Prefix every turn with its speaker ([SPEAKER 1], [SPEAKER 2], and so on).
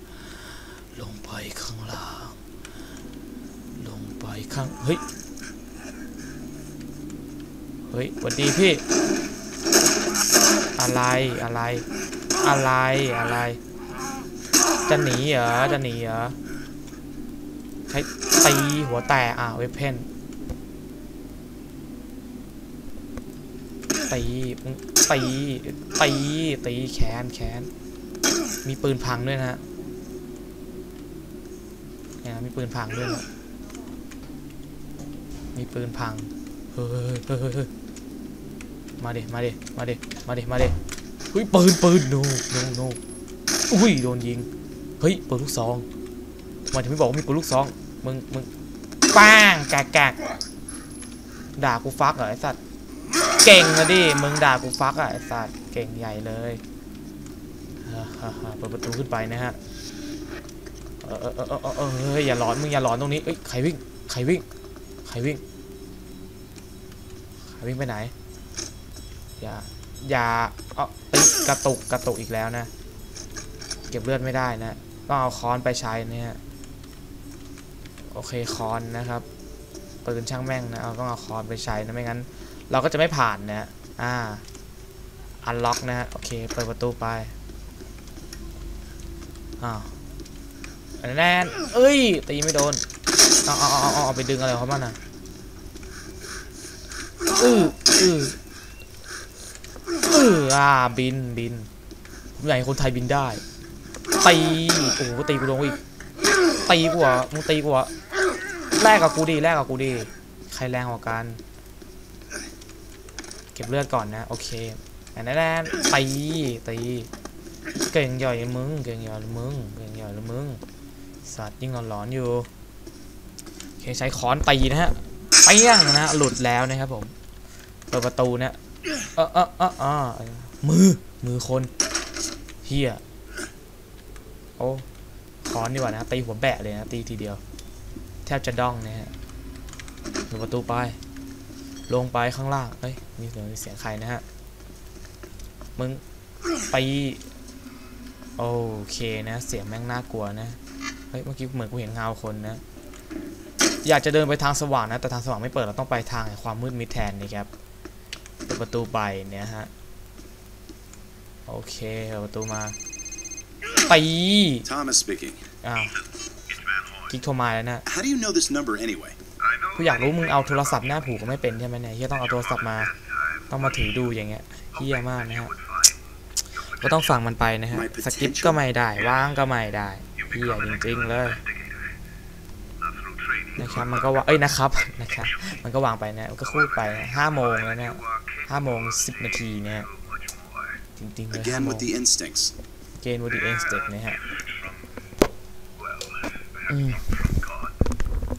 [SPEAKER 1] ลงไปข้างล่าง ลงไปข้าง เฮ้ย เฮ้ยสวัสดีพี่ อะไรอะไร อะไรอะไร จะหนีเหรอจะหนีเหรอใช้ตีหัวแตกอะเวเพนตีตีตีตีแขนแขน มีปืนพังด้วยนะฮะเนี่ยมีปืนพังด้วยนะมีปืนพัง เฮ้ยเฮ้ยเฮ้ยเฮ้ย มาดิมาดิมาดิมาดิมาดิเฮ้ยปืนปืนโนโนโนอุ้ยโดนยิงเฮ้ยปืนลูกซองทำไมถึงไม่บอกว่ามีปืนลูกซองมึงมึงป้างกากกากด่ากูฟักเหรอไอสัตว์เก่งนะดิมึงด่ากูฟักอะไอสัตว์เก่งใหญ่เลยฮ่าฮ่าฮ่าเปิดประตูขึ้นไปนะฮะเออเออเออเออเออเฮ้ยอย่าหลอนมึงอย่าหลอนตรงนี้เอ้ยใครวิ่งใครวิ่งใครวิ่งใครวิ่งไปไหน อย่าอย่าเอ๋อกระตุกกระตุกอีกแล้วนะ เก็บเลือดไม่ได้นะ ต้องเอาค้อนไปใช้เนี่ยโอเคค้อนนะครับปืนช่างแม่งนะเอาต้องเอาค้อนไปใช้นะไม่งั้น เราก็จะไม่ผ่านนะอ่าอันล็อกนะฮะโอเคเปิดประตูไปอ้าวแน่นเอ้ยตีไม่โดนเอาเอาเอาเอาเอไปดึงอะไรเขาบ้างนะอืออือ อืออ่าบินบินผมอยากให้คนไทยบินได้ตีโอ้โหตีกูลงอีกตีกูอะมึงตีกูอะแลกกับกูดีแลกกับกูดีใครแรงกว่ากันเก็บเลือดก่อนนะโอเคแอนแนตีตีเก่งใหญ่มึงเก่งใหญ่มึงเก่งใหญ่มึงสัตว์ยิ่งหลอนอยู่โอเคใช้ค้อนตีนะฮะเปี้ยงนะฮะหลุดแล้วนะครับผมเปิดประตูเนี่ย ออเออเออเออมือ มือคนเฮียโอ้ค้อนดีกว่านะตีหัวแบะเลยนะตีทีเดียว แทบจะด้องนะฮะเปิดประตูไป ลงไปข้างล่างเอ้ยมีเสียงเสียงใครนะฮะ มึงไป โอเคนะ เสียงแม่งน่ากลัวนะ เฮ้ยเมื่อกี้เหมือนกูเห็นเงาคนนะ อยากจะเดินไปทางสว่างนะ แต่ทางสว่างไม่เปิดเราต้องไปทางแห่งความมืดมิดแทนนะครับ เปิดประตูไปเนี่ยฮะ โอเคเปิดประตูมา ไป
[SPEAKER 2] Thomas speaking.
[SPEAKER 1] อ้าวกิ๊กโทรมาแล้วนะ
[SPEAKER 2] How do you know this number anyway?
[SPEAKER 3] I know
[SPEAKER 1] กูอยากรู้มึงเอาโทรศัพท์หน้าผูกก็ไม่เป็นใช่ไหมเนี่ยเฮียต้องเอาโทรศัพท์มา ต้องมาถือดูอย่างเงี้ยเฮียมากนะฮะก็ต้องฟังมันไปนะฮะสกิปก็ไม่ได้ว่างก็ไม่ได้เฮียจริงๆเลย
[SPEAKER 3] not through training.
[SPEAKER 1] นะครับมันก็ว่าเอ้ยนะครับนะครับ มันก็วางไปนะมันก็พูดไปห้าโมงแล้วเนี่ย ห้าโมงสิบนาทีเนี่ย
[SPEAKER 3] Much more.
[SPEAKER 1] จริงๆเลยห้า
[SPEAKER 2] Again
[SPEAKER 1] โมง
[SPEAKER 2] with the instincts.
[SPEAKER 1] เกณฑ์วูดีเอ็นสเต็กนะฮะ
[SPEAKER 3] Well,
[SPEAKER 1] อืม
[SPEAKER 3] God.